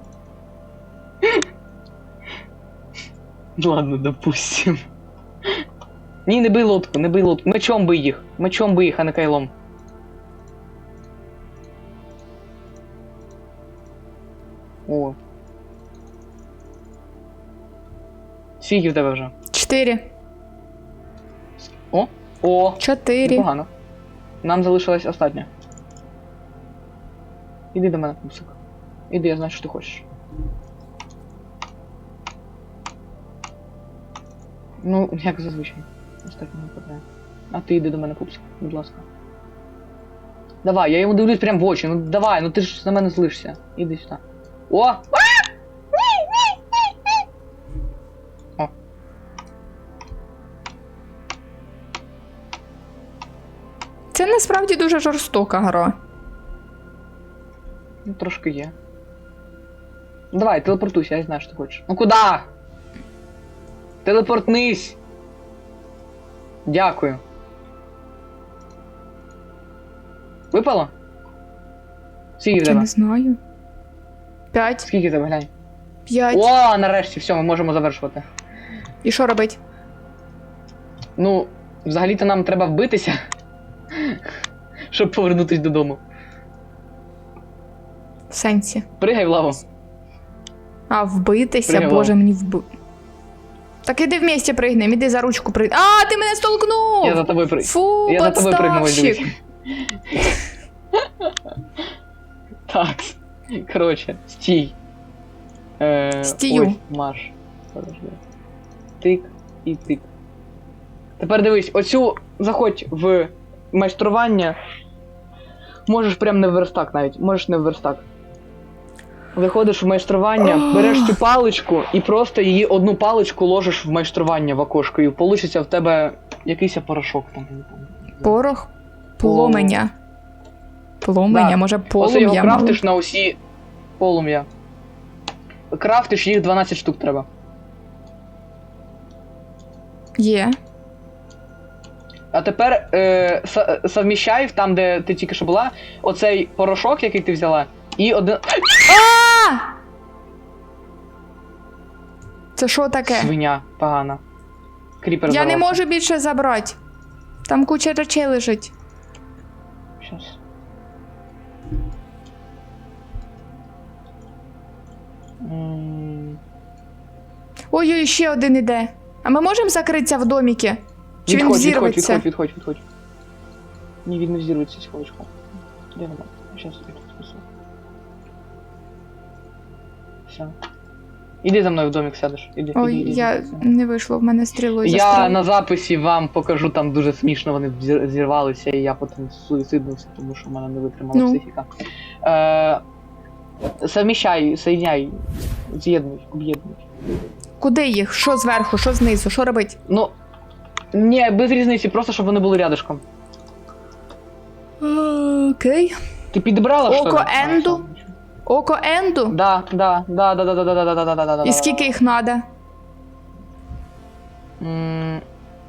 Ладно, допустим. Не не бий лодку, не бий лодку. Мечом бий їх. Мечом бы их, а не кайлом. О. Скільки в тебе вже? Чотири. О! О! Чотири. Непогано. Нам залишилась остання. Іди до мене, пупсик. Іди, я знаю, що ти хочеш. Ну, як зазвичай. Остатньо не питає. А ти йди до мене, пупсик, будь ласка. Давай, я йому дивлюсь прям в очі. Ну давай, ну ти ж на мене злишся. Іди сюди. О! О. Це насправді дуже жорстока гра. Ну, трошки є. Давай, телепортуйся, я знаю, що ти хочеш. Ну куди? Телепортнись! Дякую. Випало? Скільки в Я не знаю. П'ять, Скільки в тебе, глянь? п'ять. О, нарешті, все, ми можемо завершувати. І що робить? Ну, взагалі-то нам треба вбитися. Щоб повернутись додому. В сенсі. Пригай в лаву. А, вбитися, Пригай в боже, лаву. мені вб... Так іди вместе пригнем, іди за ручку пригни. А, ти мене столкнув! Я за тобою при... Фу, Я за тобою пригнув, ось подставщик. дивись. Так. Коротше, стій. Е, Стію. Ось, марш. Подожди. Тик і тик. Тепер дивись, оцю заходь в майстрування. Можеш прям не в верстак навіть, можеш не в верстак. Виходиш в майстрування, береш цю паличку і просто її одну паличку ложиш в майстрування в окошко, і получиться в тебе якийсь порошок там. Порох пломеня. Пломеня, Да. може полум'я. його крафтиш на усі полум'я. Крафтиш їх 12 штук треба. Є. А тепер е, совміщай там, де ти тільки що була, оцей порошок, який ти взяла, і один. А! Це що таке? Свиня погана. Кріпер Я не можу більше забрати. Там куча речей лежить. Щас. М, Ой-ой, ще один іде. А ми можемо закритися в доміки? Чи він відходь, взірветься? Відходь, відходь, відходь, відходь. Ні, він не взірветься, секундочку. Де вона? Щас я тут спису. Все. Іди за мною в домик сядеш. Іди, Ой, іди, іди, я не вийшло, в мене стрілою Я застрелило. на записі вам покажу, там дуже смішно вони взір- зірвалися, і я потім суїциднувся, тому що в мене не витримала Ну. психіка. Е, совміщай, соєдняй, з'єднуй, об'єднуй. Куди їх? Що зверху, що знизу, що робить? Ну, ні, без різниці, просто щоб вони були рядышком. Окей. Ти підібрала Око що ли? Енду? Око Енду? Да, да, да, да, да, да, да, да, да, да, да, да, І скільки їх надо? М,